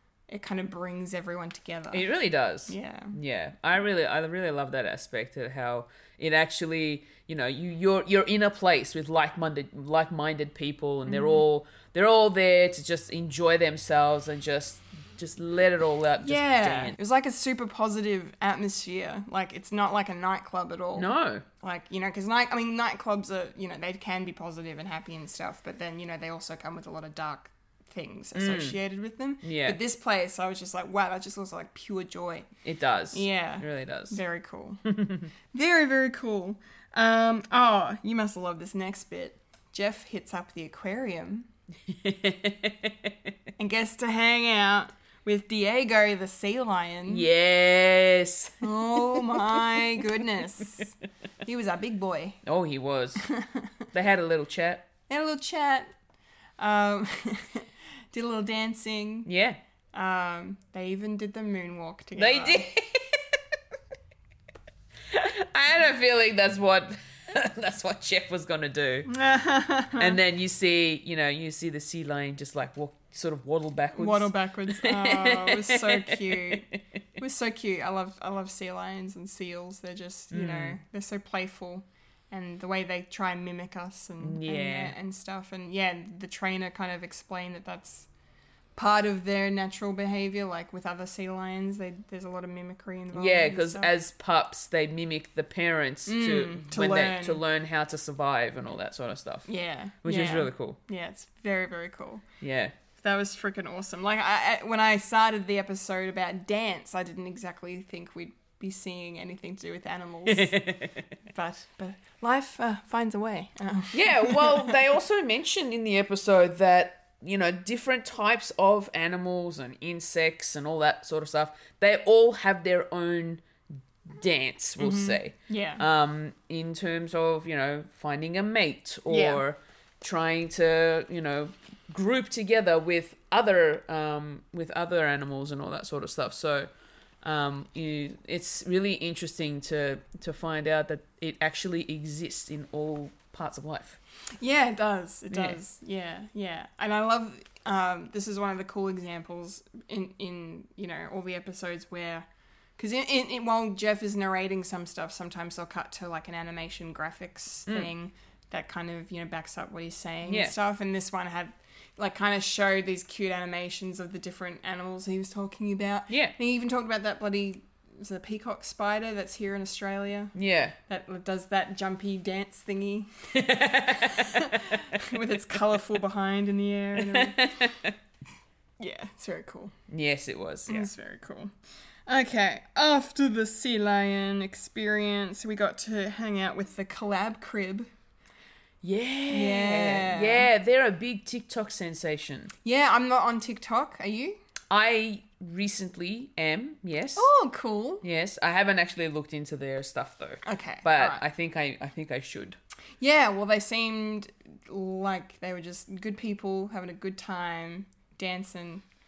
it kind of brings everyone together. It really does. yeah. Yeah, I really, I really love that aspect of how it actually, you know, you you're you're in a place with like-minded like-minded people, Mm-hmm. and they're all they're all there to just enjoy themselves and just just let it all out. Just yeah. It dance. was like a super positive atmosphere. Like, it's not like a nightclub at all. No. like you know because night i mean nightclubs are you know they can be positive and happy and stuff but then you know they also come with a lot of dark things associated with them Mm. Yeah. but this place i was just like wow that just looks like pure joy It does. Yeah. It really does. very cool very very cool um oh you must love this next bit jeff hits up the aquarium and gets to hang out with diego the sea lion Yes. oh my goodness he was a big boy Oh, he was. they had a little chat. They had a little chat. Um, did a little dancing. Yeah. Um, they even did the moonwalk together. They did. I had a feeling that's what that's what Jeff was gonna do. and Uh-huh. then you see, you know, you see the sea lion just like walk, sort of waddle backwards. Waddle backwards. Oh, it was so cute. It was so cute. I love I love sea lions and seals. They're just you Mm. know they're so playful, and the way they try and mimic us and and, Yeah. uh, and stuff. And yeah, the trainer kind of explained that that's part of their natural behavior. Like with other sea lions, they, there's a lot of mimicry involved. Yeah, and because stuff. Mm, as pups, they mimic the parents to, to when learn. They, to learn how to survive and all that sort of stuff, yeah, which is yeah. really cool. Yeah, it's very very cool. Yeah, That was freaking awesome. Like I, I when I started the episode about dance, I didn't exactly think we'd be seeing anything to do with animals, but but life uh, finds a way. Um, yeah. Well, they also mentioned in the episode that you know different types of animals and insects and all that sort of stuff. They all have their own dance, we'll Mm-hmm. say. yeah, um, in terms of you know finding a mate or Yeah. trying to you know group together with other um, with other animals and all that sort of stuff. So um, you, it's really interesting to to find out that it actually exists in all parts of life. yeah, it does. It Yeah. does. Yeah, yeah. And I love. Um, this is one of the cool examples in in you know all the episodes where. Because in, in, in, while Jeff is narrating some stuff, sometimes they'll cut to like an animation graphics thing that kind of you know backs up what he's saying Mm. Yeah. and stuff. And this one had like kind of showed these cute animations of the different animals he was talking about. Yeah. and he even talked about that bloody is it a peacock spider that's here in Australia Yeah, that does that jumpy dance thingy with its colourful behind in the air. And everything. yeah, it's very cool. yes, it was. Yeah. It's very cool. Okay, after the sea lion experience, we got to hang out with the collab crib. yeah, Yeah. yeah. They're a big TikTok sensation. Yeah, I'm not on TikTok. Are you? I recently am. Yes. Oh, cool. Yes, I haven't actually looked into their stuff though. Okay, but alright. I think I, I think I should. Yeah, well, they seemed like they were just good people having a good time dancing.